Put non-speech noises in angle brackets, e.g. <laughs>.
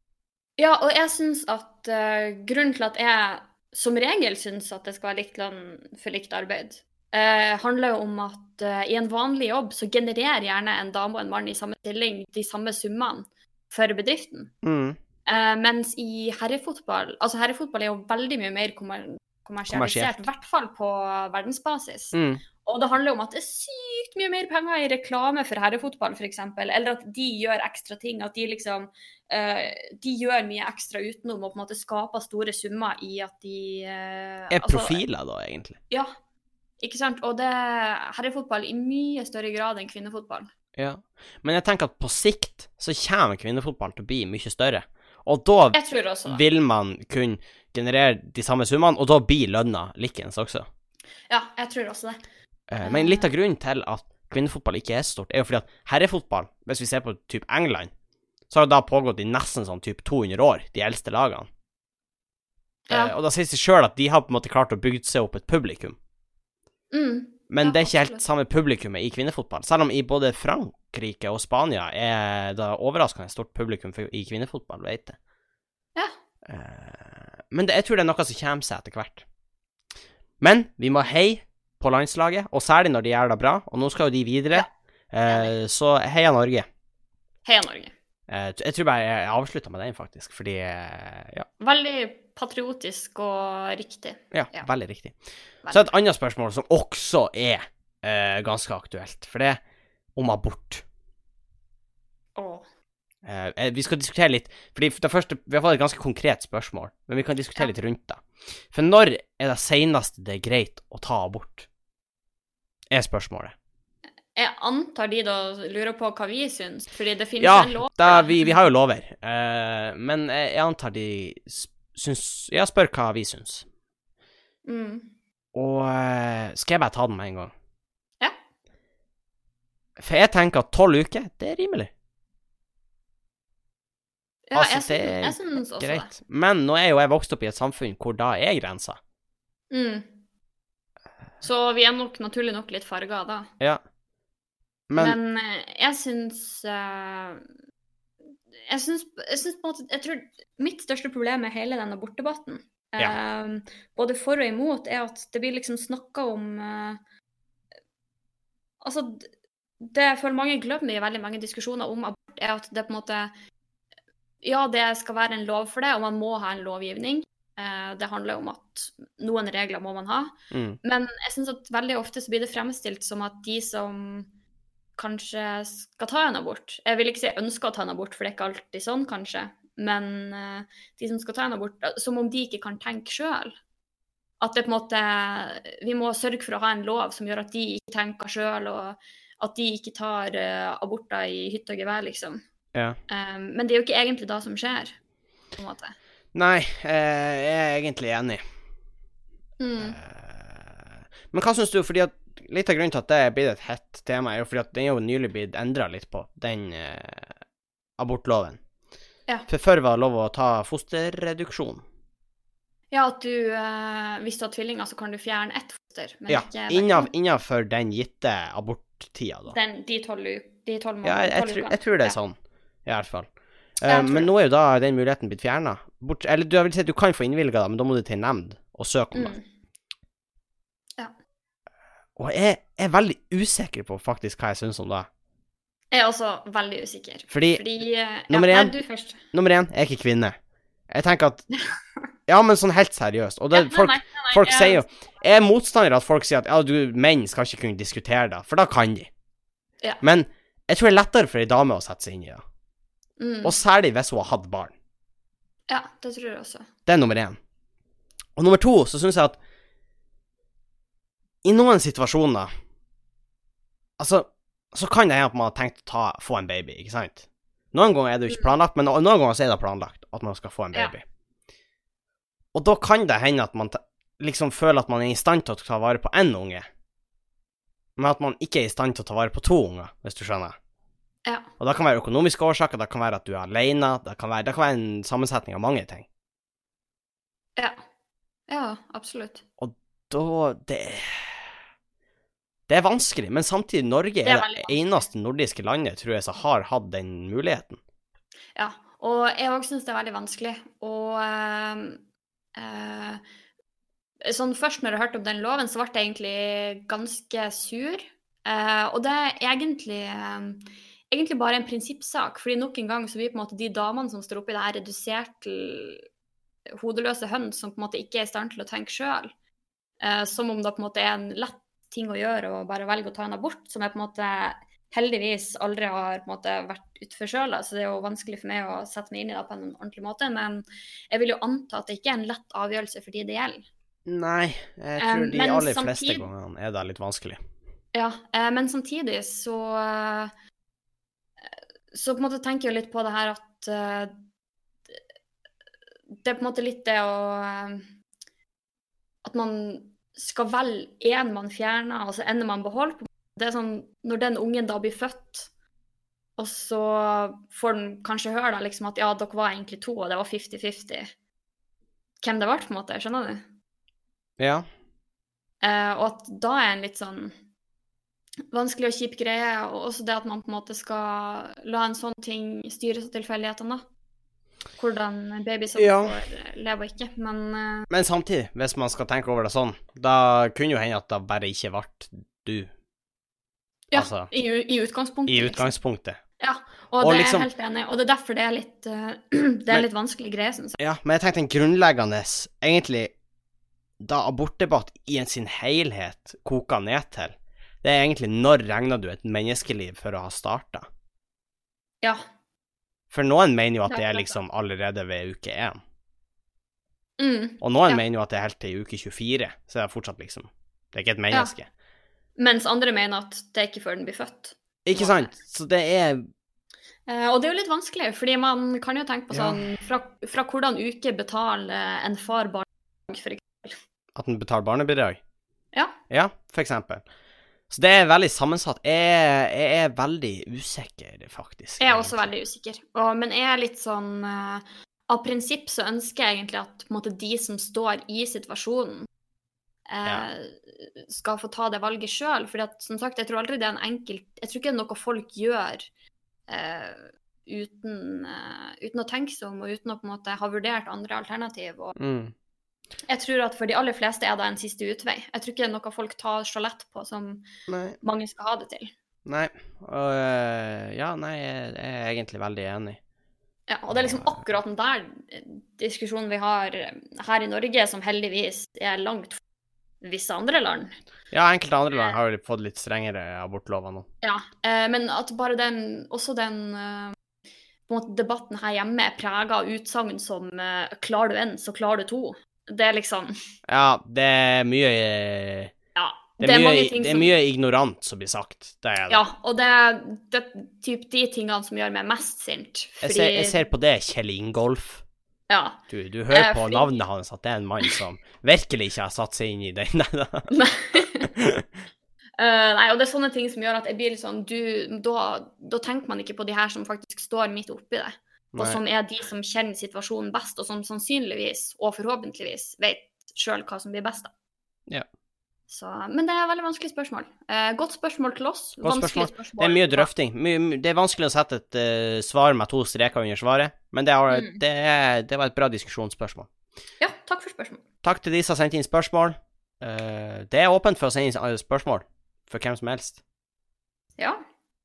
Ja, og jeg syns at eh, grunnen til at jeg som regel syns at det skal være likt lønn for likt arbeid, eh, handler jo om at eh, i en vanlig jobb så genererer gjerne en dame og en mann i samme stilling de samme summene for bedriften. Eh, mens i herrefotball Altså, herrefotball er jo veldig mye mer kommer kommersialisert, Kommersielt. Mm. i hvert fall på verdensbasis. Og det handler om at det er sykt sykt mye mer penger i reklame for herrefotball, f.eks. Eller at de gjør ekstra ting. At de liksom eh, De gjør mye ekstra utenom og på en måte skaper store summer i at de eh, Er altså- profiler, da, egentlig? Ja. Ikke sant. Og det herrefotball i mye større grad enn kvinnefotball. Ja. Men jeg tenker at på sikt så kommer kvinnefotball til å bli mye større. Og da Jeg tror også det. vil man kunne generere de samme summene, og da blir lønna likens også. Ja, jeg tror også det. Eh, Men litt av grunnen til at kvinnefotball ikke er så stort, er jo fordi at herrefotball, hvis vi ser på typ England, så har det da pågått i nesten sånn typ 200 år, de eldste lagene. Ja. Eh, Og da sier det seg sjøl at de har på en måte klart å bygge seg opp et publikum. Mm. Men Ja, det er ikke helt absolutt. samme publikummet i kvinnefotball. Selv om i både Frankrike og Spania er det overraskende stort publikum for, i kvinnefotball, vet jeg. Ja. Eh, Men det, jeg tror det er noe som kommer seg etter hvert. Men vi må heie på landslaget, og særlig når de gjør det bra. Og nå skal jo de videre, Eh, så heia Norge. Heia Norge. Eh, Jeg tror bare jeg avslutta med den, faktisk, fordi eh, ja. Veldig patriotisk og riktig. Ja, Ja. veldig riktig. Veldig. Så et annet spørsmål som også er eh, ganske aktuelt, for det er om abort. Åh. Eh, eh, vi skal diskutere litt, fordi det første, vi har fått et ganske konkret spørsmål, men vi kan diskutere Ja. litt rundt det. For når er det seneste det er greit å ta abort? Er spørsmålet. Jeg antar de da lurer på hva vi syns, fordi det finnes Ja, en lov da, vi, vi har jo lover, eh, men jeg, jeg antar de s- syns Ja, spør hva vi syns. mm. Og eh, skal jeg bare ta den med en gang? Ja. For jeg tenker at tolv uker, det er rimelig. Ja, Altså, det jeg, er syn- jeg syns også det. Greit. Men nå er jo jeg vokst opp i et samfunn hvor da er grensa. Mm. Så vi er nok naturlig nok litt farga da. Ja. Men, Men, eh, jeg syns eh, jeg syns, jeg syns på en måte Jeg tror mitt største problem med hele den abortdebatten, Ja. eh, både for og imot, er at det blir liksom snakka om eh, Altså, d- det jeg føler mange glemmer i veldig mange diskusjoner om abort, er at det på en måte Ja, det skal være en lov for det, og man må ha en lovgivning. Eh, det handler om at noen regler må man ha. mm, Men jeg syns at veldig ofte så blir det fremstilt som at de som kanskje skal ta en abort Jeg vil ikke si ønsker å ta en abort, for det er ikke alltid sånn, kanskje. Men eh, de som skal ta en abort, eh, som om de ikke kan tenke sjøl. At det på en måte Vi må sørge for å ha en lov som gjør at de ikke tenker sjøl, og at de ikke tar eh, aborter i hytte og gevær, liksom. ja. Eh, men det er jo ikke egentlig det som skjer, på en måte. Nei, eh, jeg er egentlig enig. Mm. Eh, Men hva syns du, fordi at litt av grunnen til at det er blitt et hett tema, er jo fordi at den er jo nylig blitt endra litt på, den eh, abortloven. Ja. For før var det lov å ta fosterreduksjon. Ja, at du eh, Hvis du har tvillinger, så kan du fjerne ett foster. Men Ja, ikke innav, Innafor den gitte aborttida, da. den, de tolv u- de tolv Ja, jeg, månedene. jeg, tolv tror, ukene. jeg tror det er Ja. sånn, i hvert fall. Ja, jeg Eh, tror men det. nå er jo da den muligheten blitt fjerna. Eller du, jeg vil si, at du kan få innvilga det, men da må du til nemnd og søke om det. Mm. Og jeg er veldig usikker på faktisk hva jeg syns om det. Jeg er også veldig usikker. Fordi, Fordi eh, Nummer ja, én. Nei, du først. nummer én, jeg er ikke kvinne. Jeg tenker <laughs> at Ja, men sånn helt seriøst. Og det, Ja, nei, folk, nei, nei, nei, folk jeg- sier jo Jeg er motstander av at folk sier at ja, du, menn skal ikke kunne diskutere det, for da kan de. Ja. Men jeg tror det er lettere for ei dame å sette seg inn i det. mm. Og særlig hvis hun har hatt barn. Ja, det tror jeg også. Det er nummer én. Og nummer to, så syns jeg at i noen situasjoner Altså, så kan det hende at man har tenkt å ta, få en baby, ikke sant? Noen ganger er det jo ikke planlagt, men no- noen ganger så er det planlagt at man skal få en Ja. baby. Og da kan det hende at man te- liksom føler at man er i stand til å ta vare på én unge, men at man ikke er i stand til å ta vare på to unger, hvis du skjønner. Ja. Og det kan være økonomiske årsaker, det kan være at du er alene, det kan være, det kan være en sammensetning av mange ting. Ja. ja, absolutt. da det, det er vanskelig, men samtidig Norge er er det veldig vanskelig. eneste nordiske landet, tror jeg, som har hatt den muligheten. Ja. Og jeg òg syns det er veldig vanskelig. Og eh, eh, sånn først når jeg hørte om den loven, så ble jeg egentlig ganske sur. Eh, og det er egentlig eh, Egentlig bare en prinsippsak, fordi nok en gang så blir på en måte de damene som står oppi det her, redusert til eh, hodeløse høns som på en måte ikke er i stand til å tenke sjøl. som om det på en måte er en lett ting å gjøre og bare velger å ta en abort, som jeg på en måte heldigvis aldri har på en måte vært utforkjøla, så det er jo vanskelig for meg å sette meg inn i det på en ordentlig måte. Men jeg vil jo anta at det ikke er en lett avgjørelse for de det gjelder. Nei, jeg tror Eh, de men aller fleste samtid- gangene er det litt vanskelig. Ja, eh, men samtidig så eh, Så på en måte tenker jeg jo litt på det her at eh, Det er på en måte litt det å eh, At man skal velge én man fjerner, og så en man beholder. på en måte. Det er sånn når den ungen da blir født, og så får den kanskje høre da liksom at ja, dere var egentlig to, og det var 50-50 hvem det ble, på en måte. Skjønner du? Ja. Eh, og at da er en litt sånn vanskelig og kjip greie, og også det at man på en måte skal la en sånn ting styres av tilfeldighetene, da. Hvordan baby som Ja. får leve og ikke. Men eh, Men samtidig, hvis man skal tenke over det sånn, da kunne jo hende at det bare ikke ble du. ja, Altså, i, u- i utgangspunktet. i liksom. utgangspunktet. Og, og det liksom- er jeg helt enig, i, og det er derfor det er litt, eh, <clears throat> det er Men- litt vanskelig greie, syns jeg. Ja, men jeg tenkte en grunnleggende Egentlig, da abortdebatt i en sin helhet koker ned til, det er egentlig når regner du et menneskeliv for å ha starta? Ja. For noen mener jo at Det er det er akkurat det. liksom allerede ved uke én, Mm. og noen Ja. mener jo at det er helt til uke 24, så det er fortsatt liksom Det er ikke et menneske. Mens andre mener at det er ikke før den blir født. Ikke sant? Så det er Eh, og det er jo litt vanskelig, fordi man kan jo tenke på Ja. sånn fra, fra hvordan uke betaler en far barn, for eksempel. at den betaler barnebidrag. Ja. Ja, for eksempel. Så det er veldig sammensatt. Jeg, jeg er veldig usikker, faktisk. Jeg er også egentlig. veldig usikker. Og, men jeg er litt sånn eh, Av prinsipp så ønsker jeg egentlig at på en måte, de som står i situasjonen, eh, skal få ta det valget sjøl. For som sagt, jeg tror aldri det er en enkelt Jeg tror ikke det er noe folk gjør eh, uten, eh, uten å tenke seg om og uten å på en måte ha vurdert andre alternativ. Og Mm. jeg tror at for de aller fleste er det en siste utvei. Jeg tror ikke det er noe folk tar så lett på som Nei. mange skal ha det til. Nei. Øh, ja, nei, jeg er egentlig veldig enig. Ja, og det er liksom akkurat den der eh, diskusjonen vi har eh, her i Norge, som heldigvis er langt fra visse andre land. Ja, enkelte andre land har jo fått litt strengere abortlover nå. Eh, men at bare den, også den eh, på en måte debatten her hjemme er prega av utsagn som eh, 'klarer du én, så klarer du to'. Det er liksom Ja, det er mye Ja. Det er, mye, mange ting det er som mye ignorant som blir sagt. Det er det. Ja, og det er, det er typ de tingene som gjør meg mest sint. jeg, ser, jeg ser på det Kjell Ingolf. Ja. <laughs> Du, du hører Eh, på fordi- navnet hans at det er en mann som virkelig ikke har satt seg inn i den. <laughs> Nei, da. Eh, nei, og det er sånne ting som gjør at jeg blir litt sånn du, da, da tenker man ikke på de her som faktisk står midt oppi det. og sånn Nei. som er de som kjenner situasjonen best, og som sannsynligvis, og forhåpentligvis, vet sjøl hva som blir best. da. Ja. Så, men det er et veldig vanskelig spørsmål. Eh, godt spørsmål til oss. Godt vanskelig spørsmål. Det er mye drøfting. My, my- det er vanskelig å sette et eh, svar med to streker under svaret, men det, har, Mm. det, er- det var et bra diskusjonsspørsmål. Ja, takk for spørsmål. Takk til de som har sendt inn spørsmål. Eh, det er åpent for å sende inn eh, spørsmål for hvem som helst. Ja.